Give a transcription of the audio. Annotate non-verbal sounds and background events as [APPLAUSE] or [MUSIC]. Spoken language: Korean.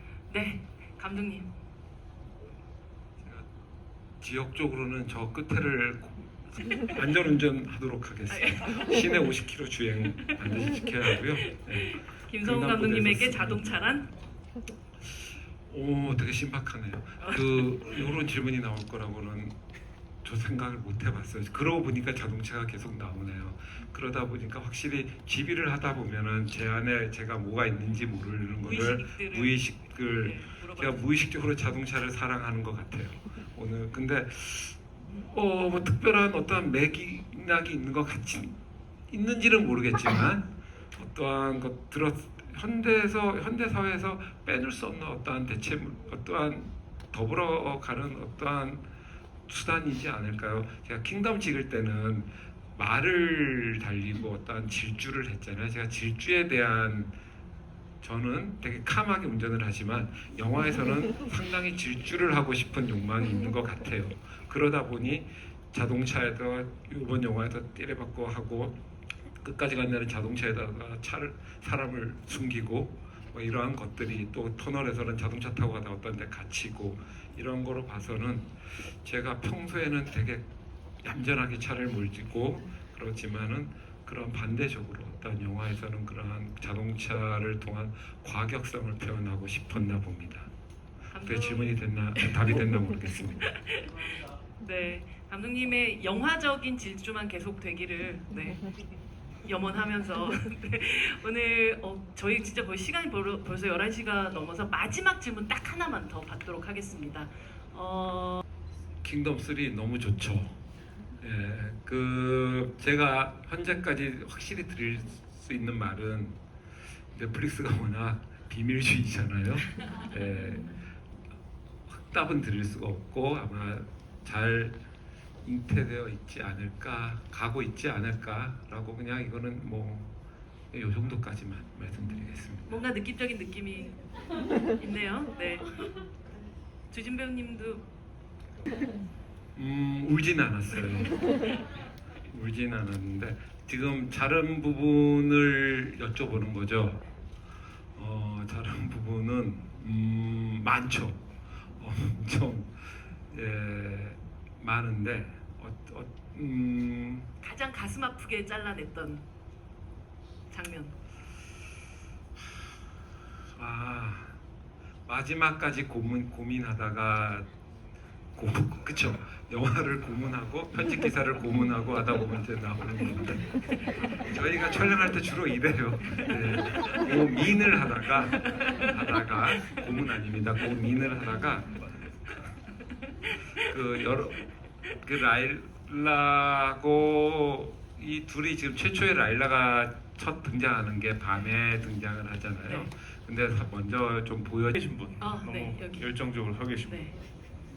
네, 감독님. 지역적으로는 저 끝에를 안전운전 하도록 하겠습니다. 시내 50km 주행 반드시 지켜야 하고요. 네. 김성우 강남구에서 감독님에게 자동차란? 오, 되게 신박하네요. 그 이런 질문이 나올 거라고는 저 생각을 못 해봤어요. 그러고 보니까 자동차가 계속 나오네요. 그러다 보니까 확실히 GB를 하다 보면은 제 안에 제가 뭐가 있는지 모르는 거를 무의식들을 무의식을 네, 제가 무의식적으로 자동차를 사랑하는 것 같아요. 오늘 근데 어 뭐 특별한 어떠한 맥락이 있는 것 같지 있는지는 모르겠지만 어떠한 것 들었 현대에서 현대 사회에서 빼놓을 수 없는 어떠한 대체 어떠한 더불어 가는 어떠한 수단이지 않을까요? 제가 킹덤 찍을 때는 말을 달리고 어떠한 질주를 했잖아요. 제가 질주에 대한 저는 되게 캄하게 운전을 하지만 영화에서는 [LAUGHS] 상당히 질주를 하고 싶은 욕망이 있는 것 같아요. 그러다 보니 자동차에다 이번 영화에서 때려박고 하고 끝까지 간다는 자동차에다가 차를 사람을 숨기고 뭐 이러한 것들이 또 터널에서는 자동차 타고 가다 어떤 데 갇히고 이런 거로 봐서는 제가 평소에는 되게 얌전하게 차를 몰고 그렇지만은 그런 반대적으로 어떤 영화에서는 그러한 자동차를 통한 과격성을 표현하고 싶었나 봅니다. 그 질문이 됐나 답이 됐나 모르겠습니다. [LAUGHS] 네, 감독님의 영화적인 질주만 계속 되기를 네, 염원하면서 [LAUGHS] 네, 오늘 어, 저희 진짜 거의 시간이 벌, 벌써 11시가 넘어서 마지막 질문 딱 하나만 더 받도록 하겠습니다. 어, 킹덤 3 너무 좋죠. 예, 그 제가 현재까지 확실히 드릴 수 있는 말은 넷플릭스가 워낙 비밀주의잖아요. 예, 확답은 드릴 수가 없고 아마 잘 잉태되어 있지 않을까, 가고 있지 않을까라고 그냥 이거는 뭐 요 정도까지만 말씀드리겠습니다. 뭔가 느낌적인 느낌이 있네요. 네. 주진 배우님도 음 울진 않았어요. 울진 않았는데 지금 다른 부분을 여쭤보는 거죠. 어 다른 부분은 음 많죠. 엄청 예 많은데 어, 어, 음 가장 가슴 아프게 잘라냈던 장면. 아 마지막까지 고민 고민하다가 고, 그쵸 영화를 고문하고 편집 기사를 고문하고 하다 보면 이제 나오는 건데 저희가 촬영할 때 주로 이래요. 네, 고민을 하다가 하다가 고문 아닙니다. 고민을 하다가 그 여러 그 라일라고 이 둘이 지금 최초의 라일라가 첫 등장하는 게 밤에 등장을 하잖아요. 네. 근데 먼저 좀 보여 계신 분 아, 너무 네, 여기. 열정적으로 서 계신 분. 네.